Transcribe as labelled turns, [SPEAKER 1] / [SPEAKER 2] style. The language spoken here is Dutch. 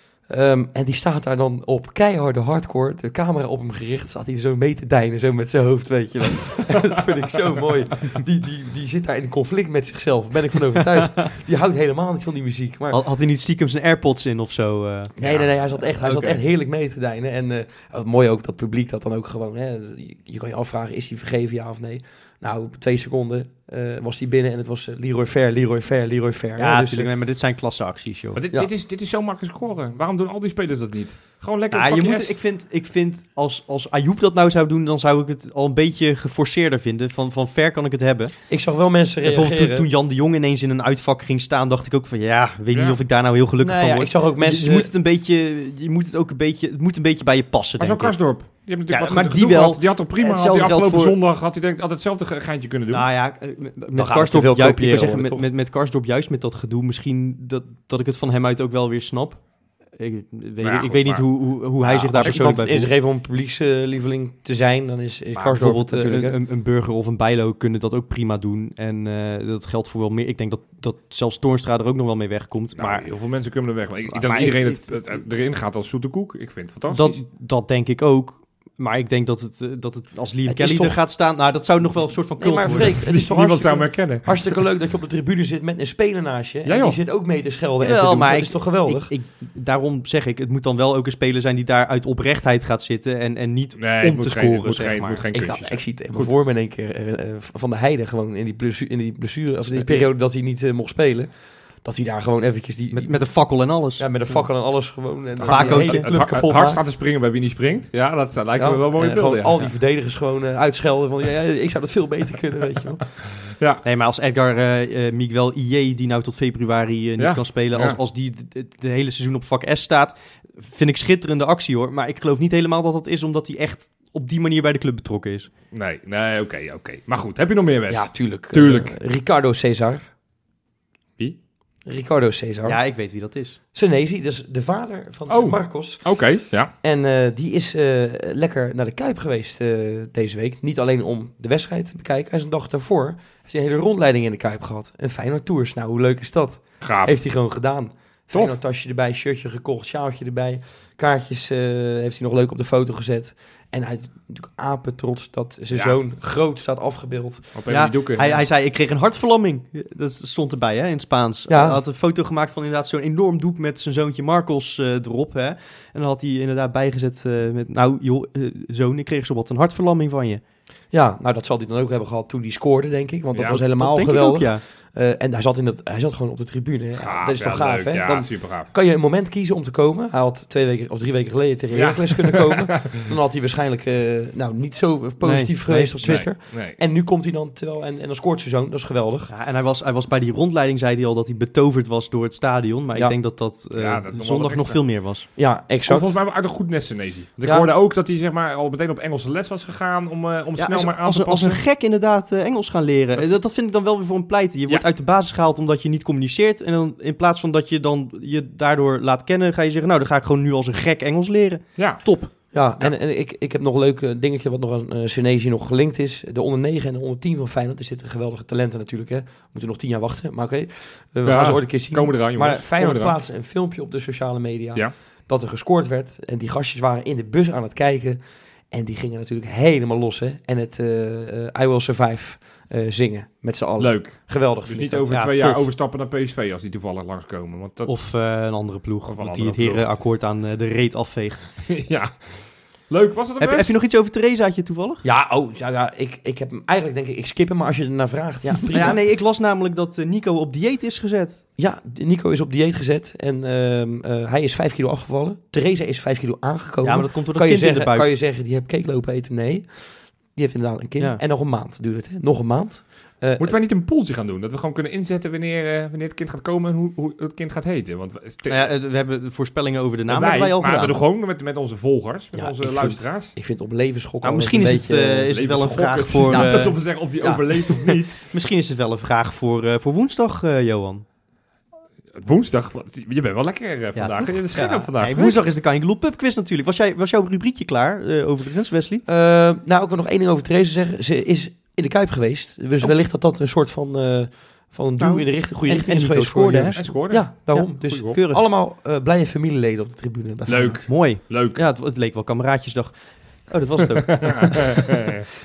[SPEAKER 1] Ehm, en die staat daar dan op keiharde hardcore, de camera op hem gericht, staat hij zo mee te deinen, zo met zijn hoofd, weet je wel. dat vind ik zo mooi. Die, die, die zit daar in een conflict met zichzelf, ben ik van overtuigd. Die houdt helemaal niet van die muziek. Maar
[SPEAKER 2] Had, had hij niet stiekem zijn AirPods in of zo? eh?
[SPEAKER 1] Nee, nee, nee, hij zat echt, hij
[SPEAKER 2] Oké.
[SPEAKER 1] zat echt heerlijk mee te deinen. En eh, wat mooi ook dat publiek dat dan ook gewoon... Hè, je, je kan je afvragen, is hij vergeven, ja of nee? Nou, op twee seconden eh, was hij binnen en het was eh, Leroy Fair, Leroy Fair, Leroy
[SPEAKER 2] ja,
[SPEAKER 1] Fair. hè, dus,
[SPEAKER 2] natuurlijk. Nee, maar dit zijn klasseacties, joh.
[SPEAKER 3] Maar dit,
[SPEAKER 1] Ja.
[SPEAKER 3] dit, is, dit is zo makkelijk scoren. Waarom doen al die spelers dat niet? Gewoon lekker.
[SPEAKER 2] Nou,
[SPEAKER 3] pak
[SPEAKER 2] je
[SPEAKER 3] je
[SPEAKER 2] moet,
[SPEAKER 3] S.
[SPEAKER 2] ik vind, ik vind als, als Ayoub dat nou zou doen, dan zou ik het al een beetje geforceerder vinden. Van, van ver kan ik het hebben.
[SPEAKER 1] eh, ik zag wel mensen
[SPEAKER 2] En
[SPEAKER 1] reageren.
[SPEAKER 2] Bijvoorbeeld toen, toen Jan de Jong ineens in een uitvak ging staan, dacht ik ook van ja, weet
[SPEAKER 3] Ja.
[SPEAKER 2] niet of ik daar nou heel gelukkig
[SPEAKER 1] Nou
[SPEAKER 2] van
[SPEAKER 1] ja,
[SPEAKER 2] word.
[SPEAKER 1] ik zag ook
[SPEAKER 2] Dus
[SPEAKER 1] mensen...
[SPEAKER 2] je moet het een beetje, je moet het ook een beetje, het moet een beetje bij je passen.
[SPEAKER 3] Maar zo'n
[SPEAKER 2] denk ik.
[SPEAKER 3] Karsdorp. Die hebben natuurlijk
[SPEAKER 2] Ja, maar
[SPEAKER 3] wat geno-
[SPEAKER 2] die
[SPEAKER 3] genoeg
[SPEAKER 2] wel.
[SPEAKER 3] gehad. Die had toch prima. Had die
[SPEAKER 2] Hetzelfde geldt
[SPEAKER 3] afgelopen
[SPEAKER 2] voor-
[SPEAKER 3] zondag had hij denk had hetzelfde ge- geintje kunnen doen.
[SPEAKER 2] Nou ja, eh, met- met
[SPEAKER 1] gaan we te
[SPEAKER 2] Karsdorp,
[SPEAKER 1] veel
[SPEAKER 2] ju- ik
[SPEAKER 1] kopiëren,
[SPEAKER 2] wou zeggen,
[SPEAKER 1] hoor,
[SPEAKER 2] met,
[SPEAKER 1] toch?
[SPEAKER 2] met, met Karsdorp juist met dat gedoe, misschien dat, dat ik het van hem uit ook wel weer snap. Ik, ik weet,
[SPEAKER 3] ja,
[SPEAKER 2] ik
[SPEAKER 3] goed,
[SPEAKER 2] weet niet
[SPEAKER 3] maar-
[SPEAKER 2] hoe, hoe, hoe hij
[SPEAKER 1] Ja,
[SPEAKER 2] zich daar
[SPEAKER 1] als
[SPEAKER 2] persoonlijk bij
[SPEAKER 1] iemand
[SPEAKER 2] voelt.
[SPEAKER 1] is er even om publiekslieveling te zijn, dan is, is
[SPEAKER 2] Maar
[SPEAKER 1] Karsdorp het
[SPEAKER 2] bijvoorbeeld eh,
[SPEAKER 1] natuurlijk. hè.
[SPEAKER 2] een, een burger of een bijlo kunnen dat ook prima doen. En eh, dat geldt voor wel meer. Ik denk dat, dat zelfs Toornstra er ook nog wel mee wegkomt.
[SPEAKER 3] Nou,
[SPEAKER 2] maar
[SPEAKER 3] heel veel mensen kunnen er weg. Ik, ik denk
[SPEAKER 2] Maar
[SPEAKER 3] dat iedereen
[SPEAKER 2] ik-
[SPEAKER 3] het, het- het erin gaat als zoete koek. Ik vind het fantastisch.
[SPEAKER 2] dat, dat denk ik ook. Maar ik denk dat het, eh, dat het als Liam
[SPEAKER 1] Het
[SPEAKER 2] Kelly
[SPEAKER 1] is toch-
[SPEAKER 2] er gaat staan... Nou, dat zou nog wel een soort van
[SPEAKER 1] Nee,
[SPEAKER 2] cult
[SPEAKER 1] maar
[SPEAKER 2] worden.
[SPEAKER 1] Freek, het is toch
[SPEAKER 3] Niemand zou hem
[SPEAKER 1] hartstikke,
[SPEAKER 3] herkennen.
[SPEAKER 1] hartstikke leuk dat je op de tribune zit met een speler naast je.
[SPEAKER 3] Ja,
[SPEAKER 1] En
[SPEAKER 3] joh.
[SPEAKER 1] die zit ook mee te schelden en te
[SPEAKER 2] Jawel,
[SPEAKER 1] doen.
[SPEAKER 2] maar
[SPEAKER 1] Dat
[SPEAKER 2] ik-
[SPEAKER 1] is toch geweldig?
[SPEAKER 2] Ik, ik- daarom zeg ik, het moet dan wel ook een speler zijn die daar uit oprechtheid gaat zitten. En, en niet
[SPEAKER 3] Nee, het
[SPEAKER 2] om
[SPEAKER 3] moet
[SPEAKER 2] te
[SPEAKER 3] geen- het
[SPEAKER 2] scoren,
[SPEAKER 3] moet
[SPEAKER 2] zeg
[SPEAKER 3] geen- het
[SPEAKER 2] maar.
[SPEAKER 3] moet geen
[SPEAKER 1] Ik,
[SPEAKER 3] kunstjes
[SPEAKER 1] ik zie het helemaal voor me in één keer. eh, eh, van de Heide gewoon in die blessure, in die, blessure of in die periode dat hij niet eh, mocht spelen. Dat hij daar gewoon eventjes die,
[SPEAKER 2] Met,
[SPEAKER 1] die-
[SPEAKER 2] met een fakkel en alles.
[SPEAKER 1] ja, met een fakkel en alles gewoon... En
[SPEAKER 2] Paco-
[SPEAKER 1] die hele
[SPEAKER 2] het-
[SPEAKER 3] Het,
[SPEAKER 1] club
[SPEAKER 3] ha- het
[SPEAKER 1] kapot
[SPEAKER 3] hart
[SPEAKER 1] maakt.
[SPEAKER 3] staat te springen bij wie niet springt. Ja, dat eh, lijken
[SPEAKER 1] Ja,
[SPEAKER 3] me wel mooie
[SPEAKER 1] en gewoon
[SPEAKER 3] beelden. ja.
[SPEAKER 1] al die verdedigers gewoon eh, uitschelden van... Ja, ja, ik zou dat veel beter kunnen, weet je wel.
[SPEAKER 3] Ja.
[SPEAKER 2] Nee, maar als Edgar eh eh, Miguel IJ, die nou tot februari eh, niet
[SPEAKER 3] Ja,
[SPEAKER 2] kan spelen,
[SPEAKER 3] ja.
[SPEAKER 2] als, als die het het hele seizoen op vak S staat, vind ik schitterende actie hoor. Maar ik geloof niet helemaal dat dat is omdat hij echt op die manier bij de club betrokken is.
[SPEAKER 3] Nee, nee, oké, oké. Maar goed, heb je nog meer, Wes?
[SPEAKER 1] Ja, tuurlijk. Eh,
[SPEAKER 3] Tuurlijk.
[SPEAKER 1] Ricardo Cesar.
[SPEAKER 3] Wie?
[SPEAKER 1] Ricardo Cesar.
[SPEAKER 2] Ja, ik weet wie dat is.
[SPEAKER 1] Senesi, dus de vader van
[SPEAKER 3] Oh.
[SPEAKER 1] Marcos.
[SPEAKER 3] Oké, ja.
[SPEAKER 1] En eh, die is eh, lekker naar de Kuip geweest eh, deze week. Niet alleen om de wedstrijd te bekijken. Hij is een dag daarvoor heeft hij een hele rondleiding in de Kuip gehad. Een Feyenoord Tours. Nou, hoe leuk is dat?
[SPEAKER 3] Gaaf.
[SPEAKER 1] Heeft hij gewoon gedaan. Feyenoord tasje erbij, shirtje gekocht, sjaaltje erbij. Kaartjes eh, heeft hij nog leuk op de foto gezet. En hij is natuurlijk apen trots dat zijn
[SPEAKER 3] Ja.
[SPEAKER 1] zoon groot staat afgebeeld.
[SPEAKER 3] Op een
[SPEAKER 2] Ja,
[SPEAKER 3] die doeken.
[SPEAKER 2] hij, hij zei, ik kreeg een hartverlamming. Dat stond erbij hè, in het Spaans.
[SPEAKER 1] Ja.
[SPEAKER 2] Hij had een foto gemaakt van inderdaad zo'n enorm doek met zijn zoontje Marcos eh, erop. Hè. En dan had hij inderdaad bijgezet eh, met, nou joh, eh, zoon, ik kreeg zowat een hartverlamming van je.
[SPEAKER 1] Ja, nou dat zal hij dan ook hebben gehad toen hij scoorde, denk ik. Want dat
[SPEAKER 3] Ja,
[SPEAKER 1] was
[SPEAKER 3] dat
[SPEAKER 1] helemaal
[SPEAKER 2] dat denk
[SPEAKER 1] geweldig.
[SPEAKER 2] ik ook, ja.
[SPEAKER 1] Eh, en hij zat, in dat, hij zat gewoon op de tribune. hè.
[SPEAKER 3] Gaaf,
[SPEAKER 1] dat is toch
[SPEAKER 3] ja,
[SPEAKER 1] gaaf,
[SPEAKER 3] leuk.
[SPEAKER 1] hè?
[SPEAKER 3] Ja,
[SPEAKER 1] Dan-
[SPEAKER 3] super gaaf.
[SPEAKER 1] Kan je een moment kiezen om te komen? Hij had twee weken of drie weken geleden tegen
[SPEAKER 3] Ja.
[SPEAKER 1] Heracles kunnen komen. Dan had hij waarschijnlijk eh, nou, niet zo positief
[SPEAKER 2] Nee,
[SPEAKER 1] geweest
[SPEAKER 2] nee,
[SPEAKER 1] op Twitter.
[SPEAKER 3] Nee, nee.
[SPEAKER 1] En nu komt hij dan terwijl en, en dan scoort zijn zoon. Dat is geweldig.
[SPEAKER 2] Ja, en hij was, hij was bij die rondleiding, zei hij al, dat hij betoverd was door het stadion. Maar
[SPEAKER 1] Ja.
[SPEAKER 2] ik denk dat dat, eh,
[SPEAKER 3] Ja, dat nog wel
[SPEAKER 2] zondag
[SPEAKER 3] wat
[SPEAKER 2] nog
[SPEAKER 3] extra.
[SPEAKER 2] veel meer was.
[SPEAKER 1] Ja,
[SPEAKER 3] Komt
[SPEAKER 1] exact.
[SPEAKER 3] volgens mij wel uit een goed nest Senesi. Want ik
[SPEAKER 1] Ja.
[SPEAKER 3] hoorde ook dat hij zeg maar, al meteen op Engelse les was gegaan om, eh, om
[SPEAKER 2] Ja,
[SPEAKER 3] snel
[SPEAKER 2] als,
[SPEAKER 3] maar aan
[SPEAKER 2] als,
[SPEAKER 3] te
[SPEAKER 2] een, als
[SPEAKER 3] passen.
[SPEAKER 2] een gek inderdaad eh, Engels gaan leren. Eh, Dat, dat vind ik dan wel weer voor een pleit. Je wordt uit de basis gehaald omdat je niet communiceert. En dan, in plaats van dat je dan je daardoor laat kennen, ga je zeggen... nou, dan ga ik gewoon nu als een gek Engels leren.
[SPEAKER 3] Ja,
[SPEAKER 2] Top.
[SPEAKER 1] Ja, en, en ik, ik heb nog een leuk eh, dingetje wat nog aan eh Senesi nog gelinkt is. De onder 9 en de onder 10 van Feyenoord. Er zitten geweldige talenten natuurlijk. Hè. We moeten nog 10 jaar wachten, maar oké. Eh, We
[SPEAKER 3] Ja,
[SPEAKER 1] gaan ze ooit een keer zien.
[SPEAKER 3] komen eraan, jongens.
[SPEAKER 1] Maar Feyenoord
[SPEAKER 3] Komen eraan.
[SPEAKER 1] plaatste een filmpje op de sociale media
[SPEAKER 3] Ja.
[SPEAKER 1] dat er gescoord werd. En die gastjes waren in de bus aan het kijken. En die gingen natuurlijk helemaal los, hè. En het eh, eh, I Will Survive eh, zingen met z'n allen.
[SPEAKER 3] leuk.
[SPEAKER 1] Geweldig.
[SPEAKER 3] Dus
[SPEAKER 1] vind
[SPEAKER 3] niet
[SPEAKER 1] ik dat.
[SPEAKER 3] over
[SPEAKER 2] Ja,
[SPEAKER 3] twee jaar
[SPEAKER 2] tof.
[SPEAKER 3] overstappen naar PSV als die toevallig langskomen. Want dat,
[SPEAKER 2] Of eh, een andere
[SPEAKER 3] Of
[SPEAKER 2] ploeg,
[SPEAKER 3] een
[SPEAKER 2] want die
[SPEAKER 3] andere
[SPEAKER 2] het
[SPEAKER 3] ploeg.
[SPEAKER 2] herenakkoord aan eh, de reet afveegt.
[SPEAKER 3] ja. Leuk, was het hem
[SPEAKER 2] Heb, heb
[SPEAKER 3] best?
[SPEAKER 2] je nog iets over Theresaatje toevallig?
[SPEAKER 1] Ja, oh, ja, ja ik, ik heb hem eigenlijk denk ik, ik skip hem, maar als je ernaar vraagt, ja, prima.
[SPEAKER 2] Ja, nee, ik las namelijk dat eh, Nico op dieet is gezet.
[SPEAKER 1] Ja, Nico is op dieet gezet en ehm, eh, hij is 5 kilo afgevallen. Theresa is 5 kilo
[SPEAKER 3] Oh.
[SPEAKER 1] aangekomen.
[SPEAKER 2] Ja, maar dat komt door dat
[SPEAKER 1] kan, je
[SPEAKER 2] kind in de
[SPEAKER 1] zeggen,
[SPEAKER 2] buik.
[SPEAKER 1] kan je zeggen, die heb cake lopen eten? Nee. Die heeft inderdaad een kind.
[SPEAKER 2] Ja.
[SPEAKER 1] En nog een maand duurt het, hè? Nog een maand. Eh,
[SPEAKER 3] Moeten wij niet een poeltje gaan doen? Dat we gewoon kunnen inzetten wanneer, eh, wanneer het kind gaat komen en hoe, hoe het kind gaat heten. Want we,
[SPEAKER 2] Nou ja, eh, we hebben de voorspellingen over de naam
[SPEAKER 3] wij,
[SPEAKER 2] hebben wij al
[SPEAKER 3] maar we
[SPEAKER 2] gedaan.
[SPEAKER 3] doen gewoon met, met onze volgers, met
[SPEAKER 1] Ja,
[SPEAKER 3] onze
[SPEAKER 1] ik
[SPEAKER 3] luisteraars.
[SPEAKER 1] Ik vind op levensschok
[SPEAKER 2] Nou,
[SPEAKER 1] al
[SPEAKER 2] misschien
[SPEAKER 1] een
[SPEAKER 2] is het,
[SPEAKER 1] beetje,
[SPEAKER 2] eh,
[SPEAKER 1] eh,
[SPEAKER 2] is het wel een vraag
[SPEAKER 3] Levensgokken. Het is
[SPEAKER 2] voor...
[SPEAKER 3] niet
[SPEAKER 2] eh,
[SPEAKER 3] alsof we zeggen of die
[SPEAKER 1] ja.
[SPEAKER 3] overleeft of niet.
[SPEAKER 2] Misschien is het wel een vraag voor, eh, voor woensdag, eh, Johan.
[SPEAKER 3] Woensdag, wat- je bent wel lekker eh, vandaag.
[SPEAKER 2] toch?
[SPEAKER 3] Je bent scherp
[SPEAKER 2] Ja.
[SPEAKER 3] vandaag.
[SPEAKER 2] Hey,
[SPEAKER 3] hè?
[SPEAKER 2] woensdag is de Kanjing Loop Pub Quiz natuurlijk. Was, jij, was jouw rubriekje klaar, eh overigens, Wesley?
[SPEAKER 1] Eh, Oh. nou, ik wil nog één ding over Theresa zeggen. Ze is in de Kuip geweest. Dus wellicht dat dat een soort van eh, van een duw
[SPEAKER 2] Nou,
[SPEAKER 1] in de richting, goede
[SPEAKER 2] en-
[SPEAKER 1] richting.
[SPEAKER 2] en
[SPEAKER 1] En, en
[SPEAKER 2] Nico scoorde,
[SPEAKER 1] scoorde,
[SPEAKER 2] hè?
[SPEAKER 1] hè?
[SPEAKER 3] En scoorde.
[SPEAKER 1] Ja, daarom.
[SPEAKER 2] Ja,
[SPEAKER 1] dus
[SPEAKER 3] goal.
[SPEAKER 2] Keurig.
[SPEAKER 1] allemaal eh, blije familieleden op de tribune. bij
[SPEAKER 3] Leuk.
[SPEAKER 1] Feyenoord.
[SPEAKER 2] Mooi.
[SPEAKER 3] Leuk.
[SPEAKER 2] Ja, het, het leek wel kameraadjesdag. Oh, dat was het ook.
[SPEAKER 3] Ja.